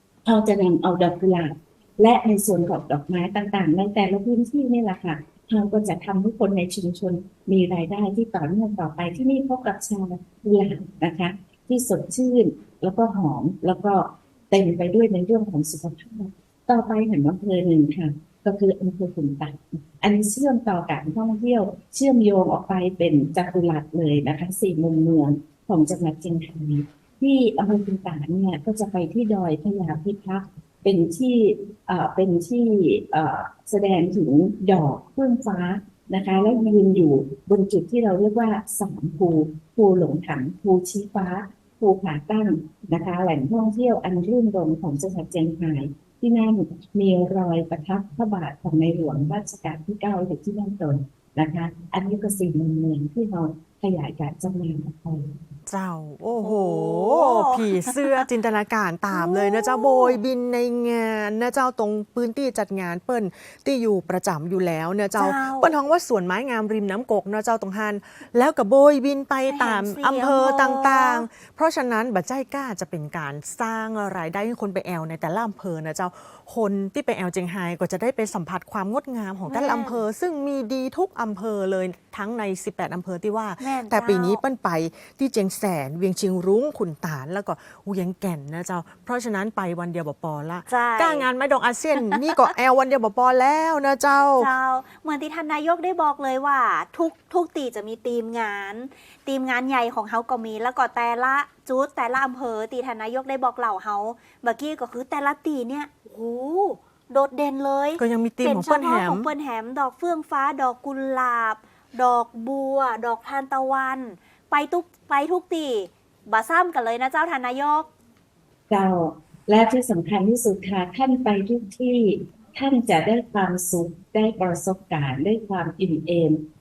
เขาจะนำเอาดอกกุหลาบ และในส่วนของดอกไม้ต่างๆ ในแต่ละพื้นที่นี่แหละค่ะเราก็จะทำให้คนในชุมชนมีรายได้ที่ต่อเนื่องต่อไปที่นี่พบกับชากุหลานะคะ ที่สดชื่นแล้วก็หอมแล้วก็เต็มไปด้วยในเรื่องของสุขภาพ ต่อไปเห็นอำเภอหนึ่งค่ะ ก็คืออำเภอขุนตาลอันนี้เชื่อมต่อการท่องเที่ยว เชื่อมโยงออกไปเป็นจัตุรัสเลยนะคะสี่มุมเมืองของจังหวัดเชียงรายที่อำเภอขุนตาลเนี่ยก็จะไปที่ดอยพญาพิทักษ์ เป็นที่เป็นที่แสดงถึงดอกเฟื่องฟ้านะคะและยืนอยู่บนจุดที่เราเรียกว่าสามภูภูหลงถังภูชี้ฟ้าภูผาตั้งนะคะ แหล่งท่องเที่ยวอันรื่นรมของจังหวัดเชียงรายที่นั่นมีรอยประทับพระบาทของในหลวงรัชกาลที่เก้าอยู่ที่นั่นตนนะคะ อันนี้ก็สิ่งหนึ่งเมืองที่เราขยายการจำหน่ายออกไปเจ้า โอ้โหโอ้ผีเสื้อจินตนาการตามเลยนะเจ้าโบยบินในงานนะเจ้าตรงพื้นที่จัดงานเปิ้นที่อยู่ประจำอยู่แล้วนะเจ้าเจ้าเปิ้นท้องว่าสวนไม้งามริมน้ำกกนะเจ้าตรงฮันแล้วกับโบยบินไปตามแห่งเสียงอำเภอโอ้ต่างๆ เพราะฉะนั้นบัจใจกล้าจะเป็นการสร้างรายได้ให้คนไปแอลในแต่ละอำเภอนะเจ้าคนที่ไปแอลเจียงไฮ้ก็จะได้ไปสัมผัสความงดงามของแต่ละอำเภอ ซึ่งมีดีทุกอำเภอเลยทั้งใน 18อำเภอที่ว่าแม่นแต่ปีนี้เจ้าเปิ้นไปที่เจียงแสน เวียงชิงรุ้งขุนตาลแล้วก็เวียงแก่นนะเจ้า เพราะฉะนั้นไปวันเดียวบปอละใช่ ก้างานไม้ดอกอาเซียน นี่ก็แอลวันเดียวบปอแล้วนะเจ้า เจ้าเหมือนที่ท่านนายกได้บอกเลยว่า ทุกทุกตีจะมีทีมงานทีมงานใหญ่ของเฮาก็มี แล้วก็แต่ละจุดแต่ละอำเภอตีท่านนายกได้บอกเหล่าเฮาเมื่อกี้ก็คือแต่ละตีเนี่ยโอ้โหโดดเด่นเลยก็ยังมีทีมเป็นของเฉเปิ้ลแหพาะขมองเปิ้ลแหม ดอกเฟื่องฟ้า ดอกกุหลาบ ดอกบัว ดอกทานตะวัน ไปทุกไปทุกตีบาซ้ำกันเลยนะเจ้าทานนายก เจ้าและที่สำคัญที่สุดค่ะท่านไปทุกที่ท่านจะได้ความสุขได้ประสบการณ์ได้ความอิ่มเอม